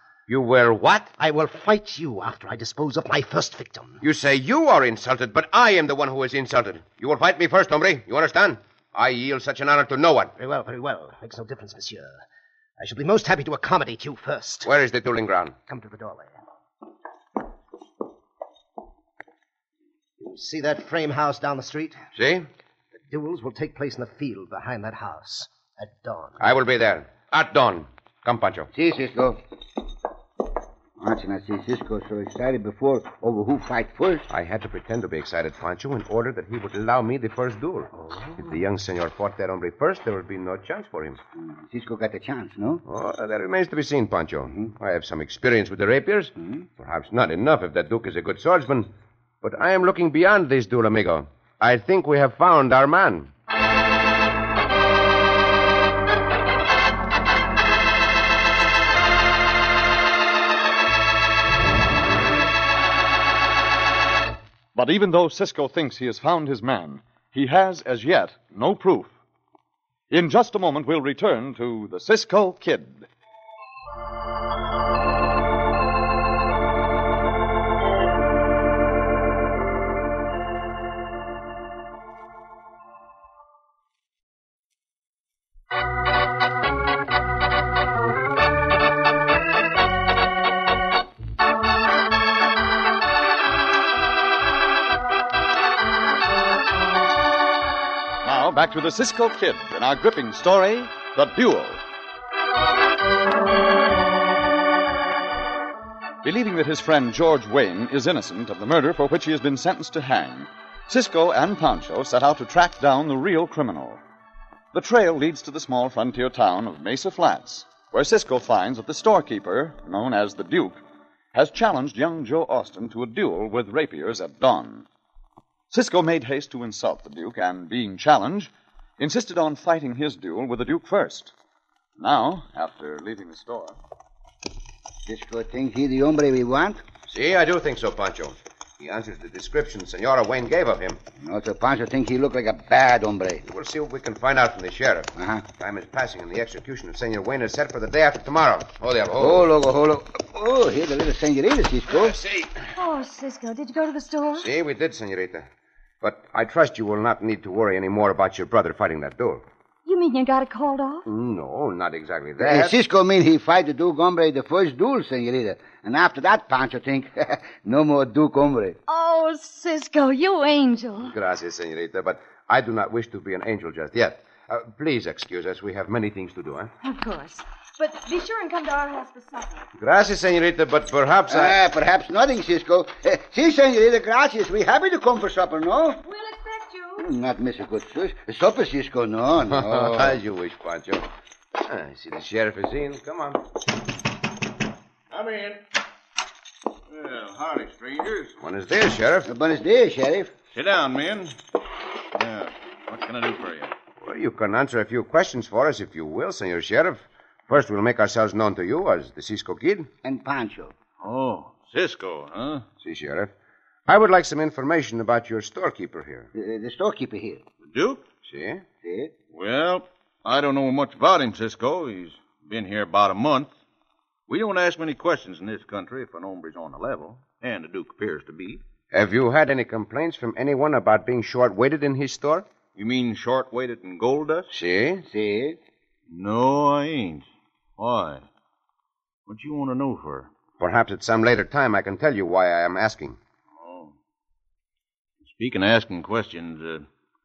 You were what? I will fight you after I dispose of my first victim. You say you are insulted, but I am the one who is insulted. You will fight me first, hombre. You understand? I yield such an honor to no one. Very well, very well. Makes no difference, monsieur. I shall be most happy to accommodate you first. Where is the dueling ground? Come to the doorway. You see that frame house down the street? See? The duels will take place in the field behind that house at dawn. I will be there. At dawn. Come, Pancho. See, Cisco. Watching I see Cisco so excited before over who fight first. I had to pretend to be excited, Pancho, in order that he would allow me the first duel. Oh. If the young senor fought that hombre first, there would be no chance for him. Mm, Cisco got the chance, no? Mm-hmm. Oh, that remains to be seen, Pancho. I have some experience with the rapiers. Perhaps not enough if that Duke is a good swordsman. But I am looking beyond this duel, amigo. I think we have found our man. But even though Cisco thinks he has found his man, he has, as yet, no proof. In just a moment, we'll return to the Cisco Kid. Now, back to the Cisco Kid and our gripping story The Duel. Believing that his friend George Wayne is innocent of the murder for which he has been sentenced to hang, Cisco and Pancho set out to track down the real criminal. The trail leads to the small frontier town of Mesa Flats, where Cisco finds that the storekeeper, known as the Duke, has challenged young Joe Austin to a duel with rapiers at dawn. Cisco made haste to insult the Duke, and being challenged, insisted on fighting his duel with the Duke first. Now, after leaving the store. Cisco think he the hombre we want. See, I do think so, Pancho. He answers the description Senora Wayne gave of him. Also, Pancho think he look like a bad hombre. We'll see what we can find out from the sheriff. Uh-huh. Time is passing, and the execution of Senor Wayne is set for the day after tomorrow. Oh, there. Oh, Oh, logo, oh, logo. Oh, here's a little senorita, Cisco. see. Oh, Cisco, did you go to the store? See, we did, Senorita. But I trust you will not need to worry any more about your brother fighting that duel. You mean you got it called off? No, not exactly Eh, that. Cisco mean he fight the Duke hombre the first duel, senorita. And after that, Pancho think, no more Duke hombre. Oh, Cisco, you angel. Gracias, senorita, but I do not wish to be an angel just yet. Uh, please excuse us. We have many things to do, eh? Of course. But be sure and come to our house for supper. Gracias, senorita, but perhaps I. Ah, perhaps nothing, Cisco. Eh, See, senorita, gracias. We happy to come for supper, no? We'll expect you. Not miss a good sus- supper, Cisco. No, Oh, no. As you wish, Pancho. Ah, I see the sheriff is in. Come on. Come in. Well, howdy, strangers. One is there, sheriff. Buenos dias, Sheriff. Sit down, men. Yeah, what can I do for you? Well, you can answer a few questions for us if you will, senor sheriff. First, we'll make ourselves known to you as the Cisco Kid. And Pancho. Oh, Cisco, huh? See, Sheriff. I would like some information about your storekeeper here. Uh, The, the storekeeper here. Duke? See? See? Well, I don't know much about him, Cisco. He's been here about a month. We don't ask many questions in this country if an hombre's on the level, and the Duke appears to be. Have you had any complaints from anyone about being short weighted in his store? You mean short weighted in gold dust? See? See? No, I ain't. Why? What you want to know for? Perhaps at some later time I can tell you why I am asking. Oh. Speaking of asking questions, uh,